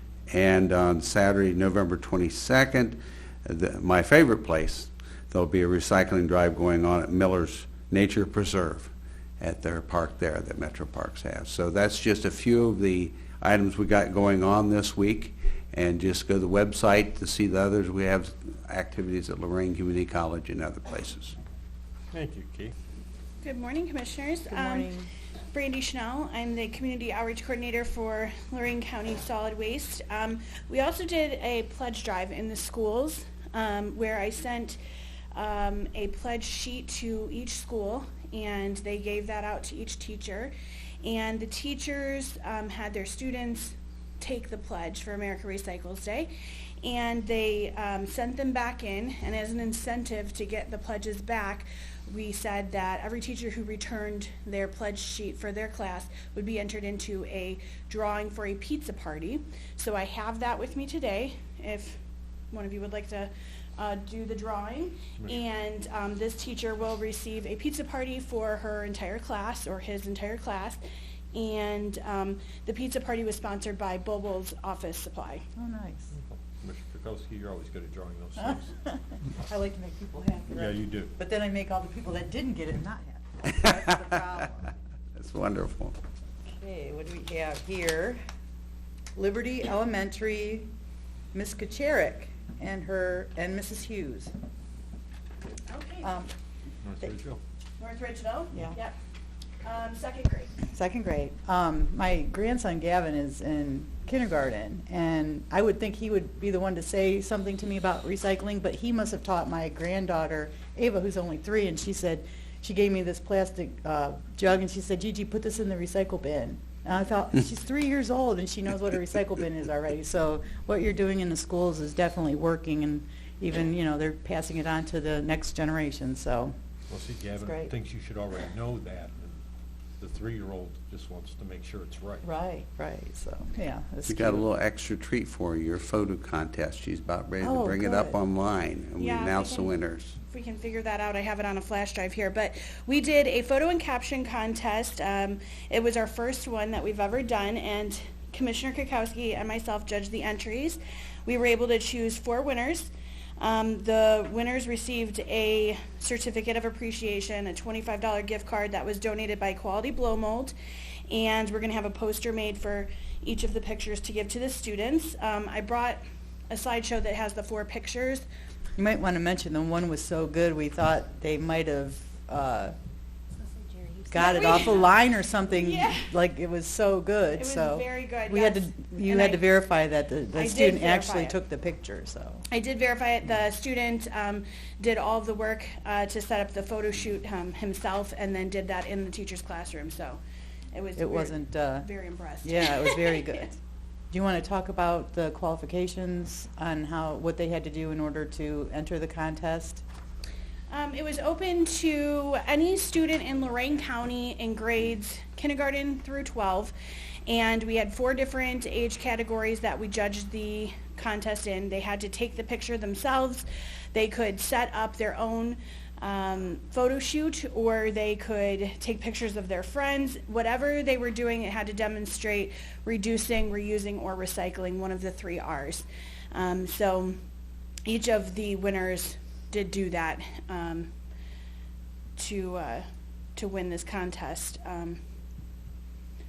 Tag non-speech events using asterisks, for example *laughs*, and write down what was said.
And on Saturday, November 22nd, the- my favorite place, there'll be a recycling drive going on at Miller's Nature Preserve at their park there that Metro Parks has. So that's just a few of the items we got going on this week. And just go to the website to see the others. We have activities at Lorraine Community College and other places. *laughs* Thank you, Keith. Good morning, Commissioners. Good morning. Brandy Chanel, I'm the Community Outreach Coordinator for Lorraine County Solid Waste. Um, We also did a pledge drive in the schools um, where I sent um, a pledge sheet to each school, and they gave that out to each teacher. And the teachers um, had their students take the pledge for America Recycles Day. And they um, sent them back in, and as an incentive to get the pledges back, we said that every teacher who returned their pledge sheet for their class would be entered into a drawing for a pizza party. So I have that with me today, if one of you would like to uh, do the drawing. And um, this teacher will receive a pizza party for her entire class, or his entire class. And um, the pizza party was sponsored by Bobo's Office Supply. Oh, nice. Commissioner Kukowski, you're always good at drawing those things. *laughs* I like to make people happy. Yeah, you do. But then I make all the people that didn't get it not *laughs* happy. That's the problem. That's wonderful. Okay, what do we have here? Liberty Elementary, Miss Kucharik and her, and Mrs. Hughes. Okay. Um, North They- Ridgeville. Uh, North Ridgeville? Yeah. Yep. Um, Second grade. Second grade. Um, my grandson Gavin is in kindergarten, and I would think he would be the one to say something to me about recycling, but he must have taught my granddaughter Ava, who's only three, and she said, she gave me this plastic uh, jug, and she said, Gigi, put this in the recycle bin. And I thought, Hmm. she's three years old, and she knows what a recycle bin is already. So what you're doing in the schools is definitely working, and even, you know, they're passing it on to the next generation, so. Well, see, Gavin great. thinks you should already know that, and the three-year-old just wants to make sure it's right. Right, right, so, yeah. it's We got a cute. little extra treat for you, your photo contest. She's about ready to Oh, bring it up good. online, and we Yeah, we announce the can- winners. if we can figure that out, I have it on a flash drive here, but we did a photo and caption contest. Um, it was our first one that we've ever done, and Commissioner Kukowski and myself judged the entries. We were able to choose four winners. Um, the winners received a certificate of appreciation, a $25 gift card that was donated by Quality Blow Mold, and we're going to have a poster made for each of the pictures to give to the students. Um, I brought a slideshow that has the four pictures. You might want to mention the one was so good, we thought they might have uh, got it We- off a line or something, Yeah. like it was so It good, was so. very good, We had to, yes. you And had I- to verify that the, I the did student verify actually it. took the picture, so. I did verify it. The student um, did all of the work uh, to set up the photo shoot um, himself, and then did that in the teacher's classroom. So it was. we It were wasn't, uh, Very impressed. yeah, it *laughs* was very good. Do you want to talk about the qualifications on how, what they had to do in order to enter the contest? Um, it was open to any student in Lorraine County in grades kindergarten through 12. And we had four different age categories that we judged the contest in. They had to take the picture themselves. They could set up their own um, photo shoot or they could take pictures of their friends. Whatever they were doing, it had to demonstrate reducing, reusing, or recycling, one of the three R's. Um, so each of the winners did do that um, to uh, to win this contest. Um,